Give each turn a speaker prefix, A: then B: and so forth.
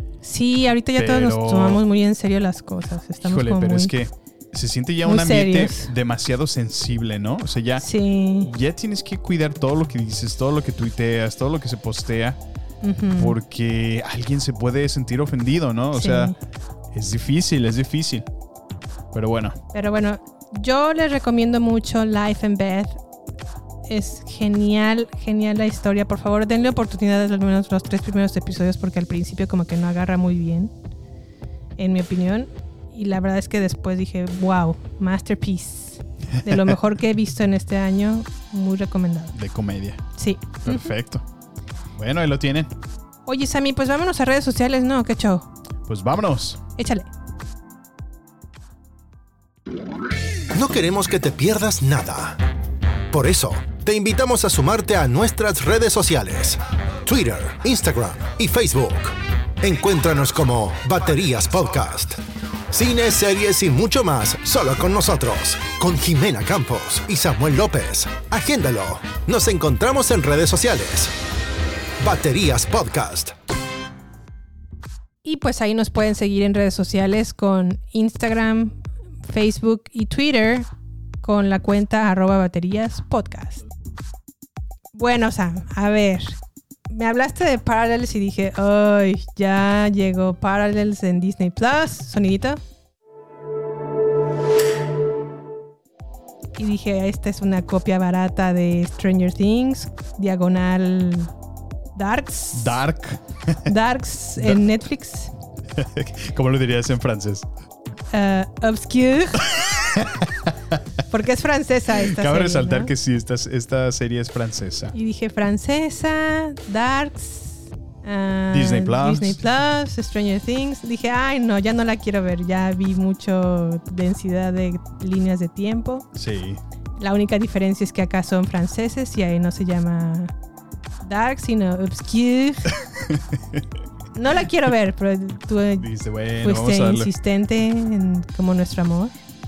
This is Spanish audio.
A: Sí, ahorita ya todos
B: Pero-
A: nos tomamos muy en serio las cosas. Estamos
B: Híjole,
A: como
B: pero
A: muy-
B: es que se siente ya
A: muy
B: un ambiente
A: serios.
B: demasiado sensible, ¿no? O sea, ya, ya tienes que cuidar todo lo que dices, todo lo que tuiteas, todo lo que se postea,
A: Ujú.
B: porque alguien se puede sentir ofendido, ¿no? O
A: Mm. Sí.
B: sea, es difícil, es difícil. Pero bueno,
A: Pero bueno, yo les recomiendo mucho Life and Beth. Es genial, genial la historia. Por favor, denle oportunidades al menos los tres primeros episodios porque al principio como que no agarra muy bien, en mi opinión. Y la verdad es que después dije, wow, masterpiece. De lo mejor que he visto en este año, muy recomendado.
B: de comedia.
A: Sí.
B: Perfecto. Bueno, ahí lo tienen.
A: Oye, Sammy, pues vámonos a redes sociales, ¿no? Qué show.
B: Pues vámonos.
A: Échale.
C: No queremos que te pierdas nada. Por eso, te invitamos a sumarte a nuestras redes sociales, Twitter, Instagram y Facebook. Encuéntranos como Baterías Podcast. Cine, series y mucho más, solo con nosotros, con Jimena Campos y Samuel López. Agéndalo. Nos encontramos en redes sociales. Baterías Podcast.
A: Y pues ahí nos pueden seguir en redes sociales con Instagram, Facebook y Twitter con la cuenta arroba baterías podcast. Bueno, Sam, a ver. Me hablaste de Parallels y dije, ¡ay! Ya llegó Parallels en Disney Plus. Sonidito. Y dije, esta es una copia barata de Stranger Things, diagonal Darks.
B: Dark.
A: Darks en Netflix.
B: ¿Cómo lo dirías en francés?
A: Eh, obscure. Porque es francesa esta
B: Cabe
A: serie,
B: resaltar
A: ¿no?
B: que sí, esta, esta serie es francesa.
A: Y dije francesa, Darks, ah,
B: Disney Plus.
A: Disney Plus, Stranger Things. Dije, ay, no, ya no la quiero ver. Ya vi mucho densidad de líneas de tiempo.
B: Sí.
A: La única diferencia es que acá son franceses y ahí no se llama Dark, sino Obscure. no la quiero ver, pero tú eh,
B: Dijiste, bueno, vamos
A: fuiste
B: a darle.
A: insistente en como nuestro amor.